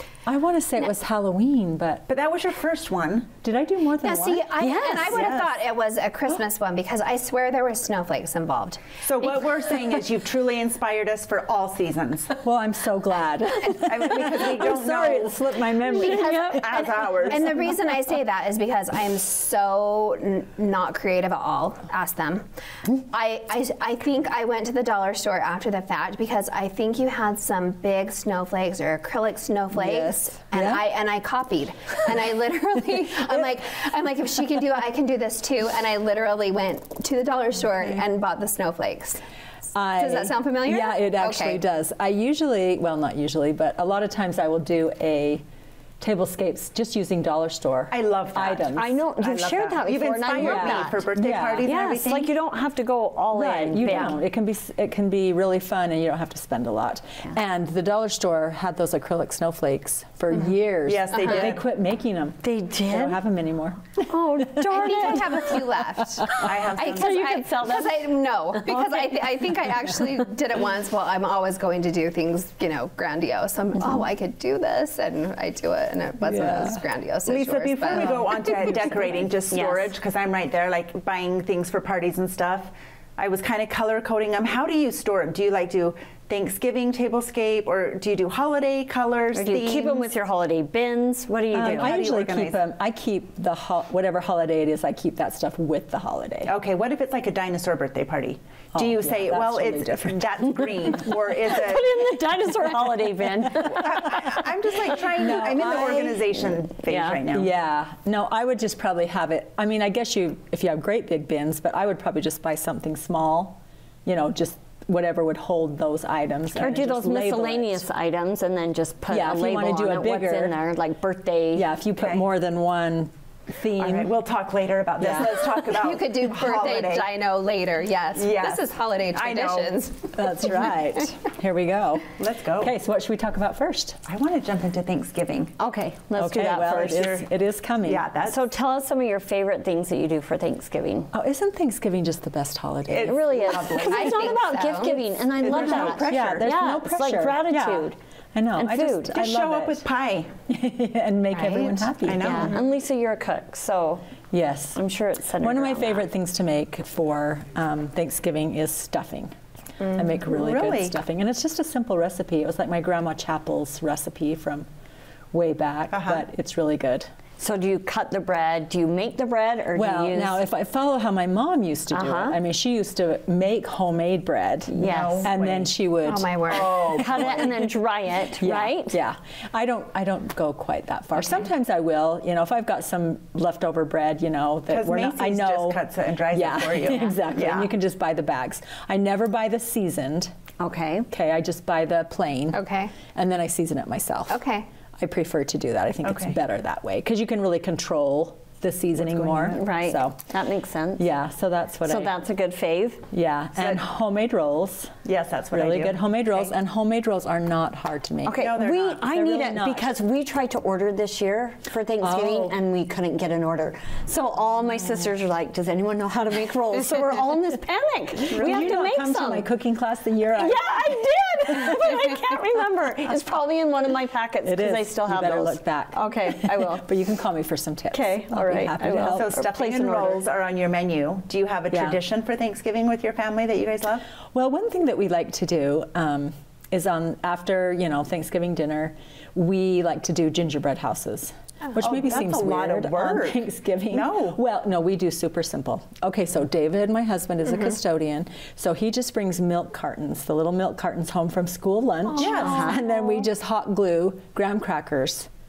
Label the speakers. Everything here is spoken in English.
Speaker 1: I want to say it was Halloween, but
Speaker 2: But that was your first one.
Speaker 1: did I do more than
Speaker 3: Now,
Speaker 1: one?
Speaker 3: see, I,
Speaker 4: Yes,
Speaker 3: and I would have thought it was a Christmas one because I swear there were snowflakes involved.
Speaker 2: So what we're saying is you've truly inspired us for all seasons.
Speaker 1: well, I'm so glad.
Speaker 2: I mean, because we don't
Speaker 1: I'm sorry,
Speaker 2: know
Speaker 1: it slipped my memory.
Speaker 2: as ours.
Speaker 3: And the reason I say that is because I am so n- not creative at all. Ask them. I, I, I think I went to the dollar store after the fact because I think you had some big snowflakes or acrylic snowflakes,
Speaker 1: Yes.
Speaker 3: And
Speaker 1: Yeah.
Speaker 3: I and I copied. And I literally, I'm like, I'm like, if she can do it, I can do this too. And I literally went to the dollar store and bought the snowflakes.
Speaker 1: I-
Speaker 3: Does that sound familiar?
Speaker 1: Yeah, it actually
Speaker 3: Okay.
Speaker 1: does. I usually, well, not usually, but a lot of times I will do a tablescapes just using dollar store
Speaker 2: I love that.
Speaker 1: items.
Speaker 4: I know you've
Speaker 2: love
Speaker 4: shared that,
Speaker 2: You've
Speaker 4: before, and I
Speaker 2: inspired me
Speaker 4: that.
Speaker 2: for birthday
Speaker 1: Yeah.
Speaker 2: parties and everything.
Speaker 4: like you don't have to go all
Speaker 1: Right,
Speaker 4: in.
Speaker 1: you
Speaker 4: Yeah.
Speaker 1: don't. It can be it can be really fun, and you don't have to spend a lot. And the dollar store had those acrylic snowflakes for mm-hmm. years.
Speaker 2: Yes, they
Speaker 1: But They
Speaker 2: did.
Speaker 1: quit making them.
Speaker 4: They did.
Speaker 1: They don't have them anymore.
Speaker 4: Oh
Speaker 3: I
Speaker 4: darn
Speaker 3: think I
Speaker 4: it!
Speaker 3: have a few left.
Speaker 2: I have
Speaker 3: I,
Speaker 2: some.
Speaker 3: because
Speaker 4: you
Speaker 3: I,
Speaker 4: could sell them?
Speaker 3: because I no, because I, th- I think I actually did it once. Well, I'm always going to do things, you know, grandiose. I'm, mm-hmm. oh, I could do this, and I do it, and it wasn't
Speaker 1: Yeah.
Speaker 3: as grandiose as
Speaker 2: Lesa,
Speaker 3: yours.
Speaker 2: before
Speaker 3: but-
Speaker 2: we go on to um, decorating, just storage, because I'm right there, like buying things for parties and stuff. I was kind of color coding them. How do you store them? Do you like do Thanksgiving tablescape, or do you do holiday colors?
Speaker 4: Or do you keep them with your holiday bins? What do you
Speaker 1: Um,
Speaker 4: do?
Speaker 2: How
Speaker 1: I
Speaker 2: you
Speaker 1: usually
Speaker 2: organize
Speaker 1: keep them. I keep the ho- whatever holiday it is. I keep that stuff with the holiday.
Speaker 2: Okay, what if it's like a dinosaur birthday party? Do
Speaker 1: Oh,
Speaker 2: you
Speaker 1: yeah,
Speaker 2: say, well,
Speaker 1: totally
Speaker 2: it's
Speaker 1: different.
Speaker 2: that's green, or is
Speaker 4: Put
Speaker 2: it?
Speaker 4: in the dinosaur holiday bin.
Speaker 2: I'm just like trying to.
Speaker 1: No,
Speaker 2: I'm in the
Speaker 1: I-
Speaker 2: organization phase
Speaker 4: Yeah.
Speaker 2: right now.
Speaker 1: Yeah. No, I would just probably have it. I mean, I guess you if you have great big bins, but I would probably just buy something small. You know, just whatever would hold those items.
Speaker 4: Or do those
Speaker 1: label it.
Speaker 4: miscellaneous items and then just put
Speaker 1: Yeah,
Speaker 4: a
Speaker 1: if you wanna
Speaker 4: label
Speaker 1: do
Speaker 4: on
Speaker 1: a
Speaker 4: it, what's in there, like birthday.
Speaker 1: Yeah, if you put
Speaker 2: Okay.
Speaker 1: more than one theme.
Speaker 2: All right, we'll talk later about this.
Speaker 1: Yeah.
Speaker 2: Let's talk about
Speaker 3: you could do birthday
Speaker 2: holiday.
Speaker 3: dino later. Yes.
Speaker 2: Yes.
Speaker 3: This is holiday
Speaker 2: I know.
Speaker 3: traditions.
Speaker 1: That's right. Here we go.
Speaker 2: Let's go.
Speaker 1: Okay, so what should we talk about first?
Speaker 2: I want to jump into Thanksgiving.
Speaker 4: Okay, let's
Speaker 1: okay,
Speaker 4: do that
Speaker 1: well,
Speaker 4: first.
Speaker 1: It is, it is coming.
Speaker 2: Yeah, that's
Speaker 4: So tell us some of your favorite things that you do for Thanksgiving.
Speaker 1: Oh, isn't Thanksgiving just the best holiday?
Speaker 4: It really is. 'Cause
Speaker 3: I
Speaker 4: It's not
Speaker 3: think
Speaker 4: about
Speaker 3: so.
Speaker 4: gift giving, and I
Speaker 2: There's
Speaker 4: love
Speaker 2: no
Speaker 4: that.
Speaker 2: pressure.
Speaker 1: Yeah, there's
Speaker 4: yeah,
Speaker 1: no
Speaker 4: it's
Speaker 1: pressure.
Speaker 4: like gratitude.
Speaker 1: Yeah. I know.
Speaker 4: And
Speaker 1: I
Speaker 4: food.
Speaker 1: just,
Speaker 2: just
Speaker 1: love
Speaker 2: show up
Speaker 1: it.
Speaker 2: with pie.
Speaker 1: and make everyone happy.
Speaker 2: I know.
Speaker 4: Yeah, and Lesa, you're a cook, so
Speaker 1: Yes.
Speaker 4: I'm sure it's centered
Speaker 1: One of my favorite
Speaker 4: that.
Speaker 1: things to make for um, Thanksgiving is stuffing. I make really,
Speaker 2: Really?
Speaker 1: good stuffing, and it's just a simple recipe. It was like my grandma Chapel's recipe from way back,
Speaker 2: Uh-huh.
Speaker 1: but it's really good.
Speaker 4: So do you cut the bread? Do you make the bread, or
Speaker 1: Well,
Speaker 4: do you use?
Speaker 1: now if I follow how my mom used to do
Speaker 4: Uh-huh.
Speaker 1: it, I mean, she used to make homemade bread.
Speaker 4: Yes.
Speaker 1: and then she would.
Speaker 3: Oh my word.
Speaker 4: cut it and then dry it,
Speaker 1: Yeah,
Speaker 4: right?
Speaker 1: Yeah. I don't I don't go quite that far. Sometimes I will, you know, if I've got some leftover bread, you know, that
Speaker 2: 'Cause
Speaker 1: we're not I know
Speaker 2: just cuts it and dries it for you.
Speaker 1: exactly.
Speaker 2: Yeah.
Speaker 1: And you can just buy the bags. I never buy the seasoned.
Speaker 4: Okay.
Speaker 1: Okay, I just buy the plain.
Speaker 3: Okay.
Speaker 1: And then I season it myself.
Speaker 3: Okay.
Speaker 1: I prefer to do that. I think
Speaker 2: Okay.
Speaker 1: it's better that way because you can really control the seasoning more.
Speaker 2: in
Speaker 4: Right.
Speaker 1: So,
Speaker 4: that makes sense.
Speaker 1: yeah, so that's what
Speaker 4: So
Speaker 1: I
Speaker 4: that's a good fave.
Speaker 1: Yeah, and homemade rolls.
Speaker 2: Yes, that's what I
Speaker 1: really
Speaker 2: do.
Speaker 1: good homemade rolls
Speaker 2: Okay.
Speaker 1: and homemade rolls are not hard to make.
Speaker 4: Okay,
Speaker 2: No, they're
Speaker 4: we
Speaker 2: not.
Speaker 4: I
Speaker 1: They're
Speaker 4: need
Speaker 1: really
Speaker 4: it
Speaker 1: not.
Speaker 4: because we tried to order this year for Thanksgiving
Speaker 1: Oh.
Speaker 4: and we couldn't get an order. So all my sisters are like, "Does anyone know how to make rolls?" So we're all in this panic. We
Speaker 1: Did
Speaker 4: have
Speaker 1: you
Speaker 4: to
Speaker 1: not
Speaker 4: make
Speaker 1: come
Speaker 4: some.
Speaker 1: to my cooking class the year I
Speaker 4: yeah, I did, but I can't remember. It's probably in one of my packets because. I still
Speaker 1: You
Speaker 4: have
Speaker 1: better
Speaker 4: those.
Speaker 1: look back.
Speaker 4: Okay, I will.
Speaker 1: But you can call me for some tips.
Speaker 4: Okay, all right.
Speaker 1: I'll
Speaker 4: all
Speaker 1: be
Speaker 4: right,
Speaker 1: happy
Speaker 4: I
Speaker 1: to help.
Speaker 2: So stuffing and
Speaker 4: an order.
Speaker 2: rolls are on your menu. Do you have a
Speaker 1: Yeah.
Speaker 2: tradition for Thanksgiving with your family that you guys love?
Speaker 1: Well, one thing that we like to do um, is on after you know Thanksgiving dinner, we like to do gingerbread houses. Which
Speaker 2: Oh,
Speaker 1: maybe
Speaker 2: that's
Speaker 1: seems
Speaker 2: a lot of
Speaker 1: weird on. Thanksgiving.
Speaker 2: No.
Speaker 1: Well, no, we do super simple. Okay, so David, my husband, is
Speaker 2: Mm-hmm.
Speaker 1: a custodian. So he just brings milk cartons, the little milk cartons home from school lunch.
Speaker 2: Yes.
Speaker 1: And then we just hot glue graham crackers